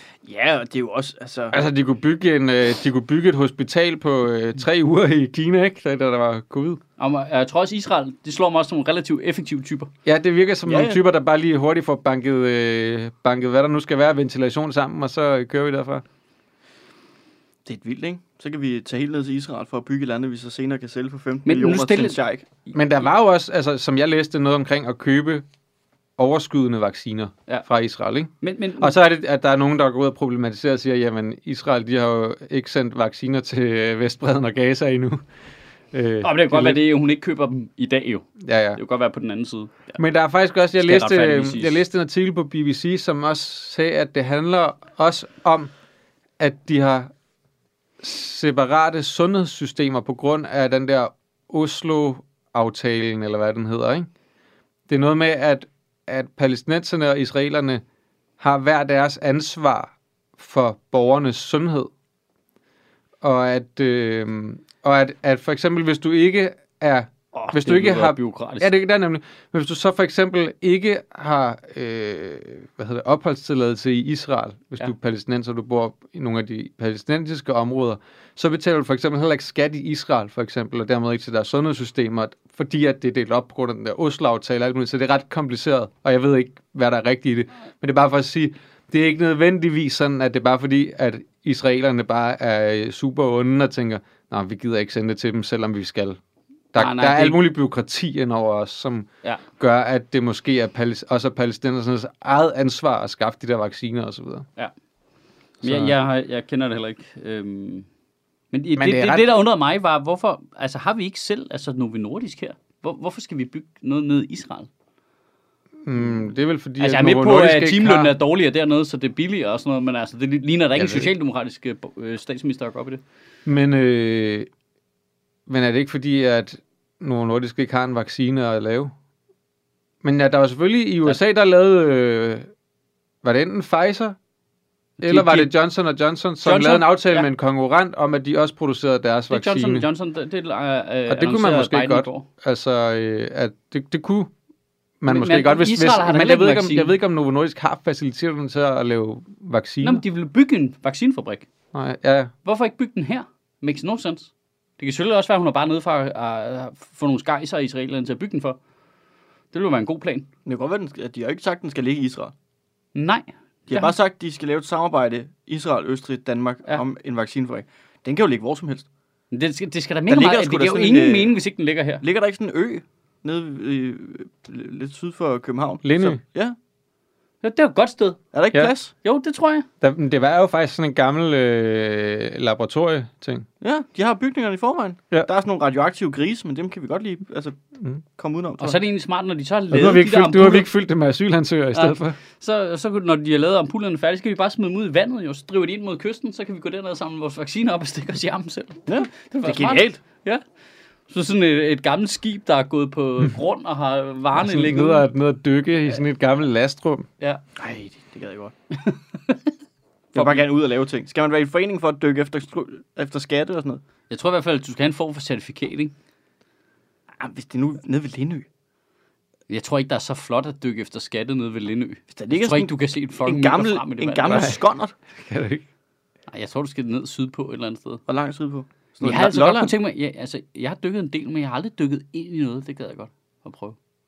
Ja, og det er jo også, altså... Altså, de kunne bygge, en, øh, de kunne bygge et hospital på øh, tre uger i Kina, ikke? Da, da der var covid. Og man- jeg tror også, Israel, det slår mig også som relativt effektive typer. Ja, det virker som Ja, ja, nogle ja. typer, der bare lige hurtigt får banket, øh, banket, hvad der nu skal være, ventilation sammen, og så kører vi derfra. Det er et vildt, ikke? Så kan vi tage helt ned til Israel for at bygge et lande, vi så senere kan sælge for 15 Men nu millioner til stille- en sheik. Men der var jo også, altså, som jeg læste, noget omkring at købe overskydende vacciner Ja. ja. fra Israel, ikke? Men, men, Mm. Og så er det, at der er nogen, der går ud og problematiserer og siger, jamen Israel, de har jo ikke sendt vacciner til øh, Vestbreden og Gaza endnu. Øh, oh, og det kan godt være, det er, hun ikke køber dem i dag jo. Ja, ja. Det kan godt være på den anden side. Men der er faktisk også, jeg Skal læste, øh, retfærdigvis siges. jeg læste en artikel på BBC, som også sagde, at det handler også om, at de har separate sundhedssystemer på grund af den der Oslo-aftalen, eller hvad den hedder, ikke? Det er noget med, at, at palæstinenserne og israelerne har hver deres ansvar for borgernes sundhed. Og at, øh, og at, at for eksempel, hvis du ikke er Oh, Hvis du ikke har- Byråkratisk. Ja, det det er nemlig. Men hvis du så for eksempel ikke har øh, hvad hedder det, opholdstilladelse i Israel, hvis Ja. ja. du er palæstinenser, og du bor i nogle af de palæstinensiske områder, så betaler du for eksempel heller ikke skat i Israel, for eksempel, og dermed ikke til deres sundhedssystemer, fordi at det er delt op på grund af den der Oslo-aftale og alt muligt, så det er ret kompliceret, og jeg ved ikke, hvad der er rigtigt i det. Men det er bare for at sige, det er ikke nødvendigvis sådan, at det er bare fordi, at israelerne bare er øh, super onde og tænker, nej, vi gider ikke sende det til dem, selvom vi skal. Der, Nej, nej, nej, nej, der er det- alt muligt byråkrati ind over os, som Ja. gør, at det måske er palæs- også er palæstinensernes eget ansvar at skaffe de der vacciner osv. Men jeg, jeg, har- jeg kender det heller ikke. Øhm, men det, Men det, det er det, ret- det, der undrede mig, var, hvorfor altså, har vi ikke selv altså, Novo Nordisk her? Hvor, hvorfor skal vi bygge noget ned i Israel? Mm, det er vel fordi, Altså, jeg er at med Novo på, Nordisk at ikke timelønnen har- er dårligere dernede, så det er billigere og sådan noget, men altså, det ligner da ikke Jeg en ved ikke. socialdemokratisk øh, bo- øh, statsminister at gå op i det. Men, øh, men er det ikke fordi, at Novo Nordisk ikke har en vaccine at lave? Men ja, der var selvfølgelig i USA, der lavede... Øh, var det enten Pfizer, eller de- var det Johnson Johnson, som Johnson, lavede en aftale ja. med en konkurrent om, at de også producerede deres Det er Johnson vaccine? Johnson, det, det, øh, og det kunne man måske godt. Altså, øh, at det, det kunne man Men- måske men godt, hvis... Israel hvis har da men heller jeg ved, ikke ikke, om, vaccine. jeg ved ikke, om Novo Nordisk har faciliteterne til at lave vacciner. Nå, men de ville bygge en vaccinefabrik. Nej, ja, Hvorfor ikke bygge den her? Makes no sense. Det kan selvfølgelig også være, at hun er bare nede for at uh, få nogle skejser i israelerne til at bygge den for. Det ville jo være en god plan. Det kan godt være, den skal, de har jo ikke sagt, den skal ligge i Israel. Nej. De har bare sagt, at de skal lave et samarbejde, Israel, Østrig, Danmark, Ja. ja. om en vaccinefabrik. Den kan jo ligge hvor som helst. Men Det skal, det skal da mega ligger meget. sgu Det da giver jo sådan ingen en, øh, mening, hvis ikke den ligger her. Ligger der ikke sådan en ø nede øh, lidt syd for København? Lindø. Som- Ja. Ja, det er jo et godt sted. Er der ikke ja. Ja. plads? Jo, det tror jeg. Der, men det var jo faktisk sådan en gammel øh, laboratorieting. Ja, de har bygningerne i forvejen. Ja. Ja. Der er sådan nogle radioaktive grise, men dem kan vi godt lige altså, Mhm. mm. komme udenom. tror Og jeg. så er det egentlig smart, når de så har Og nu har lavet vi de ikke, der fyldt, nu har vi ampuller, ikke fyldt det med asylansøgere i Nej. stedet for. så, så kunne- når de har lavet ampullerne færdige, så kan vi bare smide dem ud i vandet, jo, så driver de ind mod kysten, så kan vi gå derned og samle vores vacciner op og stikke os i armen selv. Ja, det, det er genialt. Ja. Så sådan et, et gammelt skib, der er gået på grund og har varerne Sådan ligget Altså, ned ud. at, ned at dykke i sådan et gammelt lastrum. Ja. Nej, det, det gad jeg godt. jeg vil bare gerne ud og lave ting. Skal man være i en forening for at dykke efter, skru- efter skatte og sådan noget? Jeg tror i hvert fald, at du skal have en form for certifikat, ikke? Ah, hvis det er nu nede ved Lindø. Jeg tror ikke, der er så flot at dykke efter skatte nede ved Lindø. Hvis der Jeg ligger tror sådan ikke, du kan se en fucking en meter gammel, frem i det en vand. gammel Nej. skåndert. Kan det ikke? Nej, jeg tror, du skal ned sydpå et eller andet sted. Hvor langt sydpå? Sådan Men noget jeg har altså godt Lolland. kunne tænke mig, ja, altså, jeg har dykket en del, men jeg har aldrig dykket ind i noget. Det gad jeg godt at prøve.